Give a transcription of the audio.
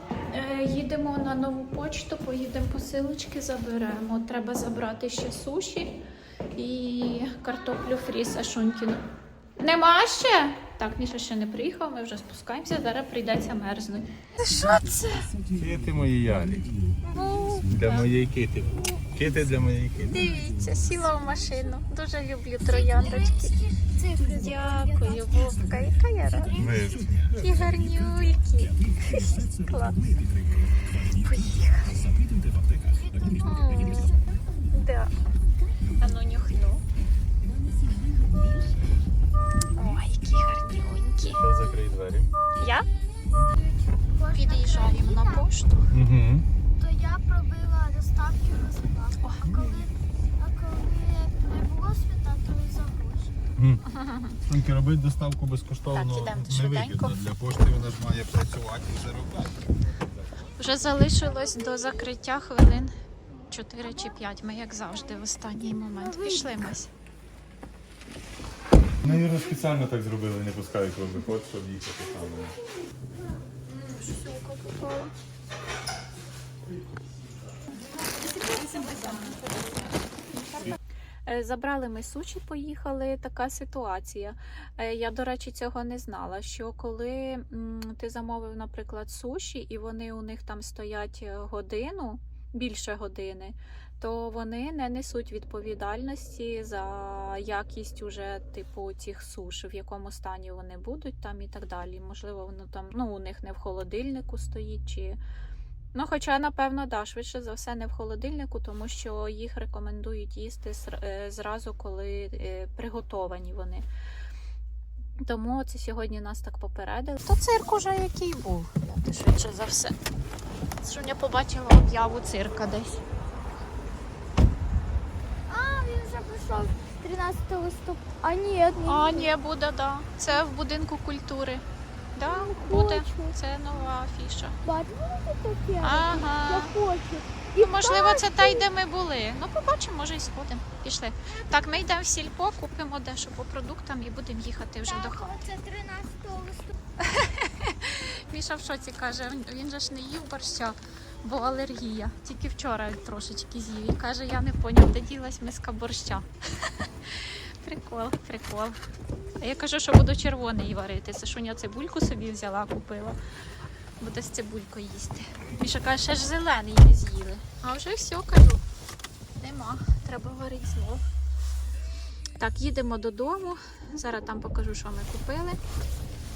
е, їдемо на нову почту, поїдемо посилочки, заберемо. Треба забрати ще суші і картоплю фрі Сашунькіну. Нема ще? Так, Міша ще не приїхав, ми вже спускаємося, зараз прийдеться мерзнути. Що це? Кити мої ялі. Для моєї кити. Кити для моєї кити. Дивіться, сіла в машину. Дуже люблю трояндочки. Дякую, Вовка. Яка я рада. Які гарнюльки. Клас. Поїхали. Да. А ну нюхну. Ой, які гарнюнькі. Зараз закрий двері. Я під'їжджаємо на пошту. Угу. То я пробила доставки розклад. Ой. А коли, а коли не було свята, то і за. Тільки робити доставку безкоштовно Так, ідемо не вигідно. Для пошти вона ж має працювати і заробляти. Вже залишилось до закриття хвилин 4 чи 5. Ми, як завжди, в останній момент. Пішли мись. Навірно, спеціально так зробили, не пускають в обиход, щоб їхати саме. Щука попала. Забрали ми суші, поїхали. Така ситуація. Е, Я, до речі, цього не знала. Що коли ти замовив, наприклад, суші, і вони у них там стоять е, годину, більше години, то вони не несуть відповідальності за якість уже типу цих суш, в якому стані вони будуть там і так далі. Можливо, воно там ну у них не в холодильнику стоїть, чи Ну, хоча, напевно, да, швидше за все, не в холодильнику, тому що їх рекомендують їсти е, зразу, коли е, приготовані вони. Тому це сьогодні нас так попередили. То цирк уже який був, я швидше за все. Що я побачила об'яву цирка десь. А, він вже прийшов 13 листопада. А ні, ні. А, ні, буде, да. Це в будинку культури. Да, буде. Хочу. Це нова афіша. Бачите таке? Я хочу. І можливо, це та й де ми були. Ну, побачимо, може, і сходимо. Пішли. Так, ми йдемо в сільпо, купимо дещо по продуктам і будемо їхати вже до хати. Це 13 листопада. Міша в шоці каже, він- він же ж не їв борща, бо алергія. Тільки вчора трошечки з'їв. І каже, я не поняв, де ділась миска борща. Прикол, прикол. А я кажу, що буду червоний варити. Сашуня цибульку собі взяла, купила. Буде з цибулькою їсти. Міша каже, ще ж зелений не з'їли. А вже все, кажу. Нема. Треба варити знов. Так, їдемо додому. Зараз там покажу, що ми купили.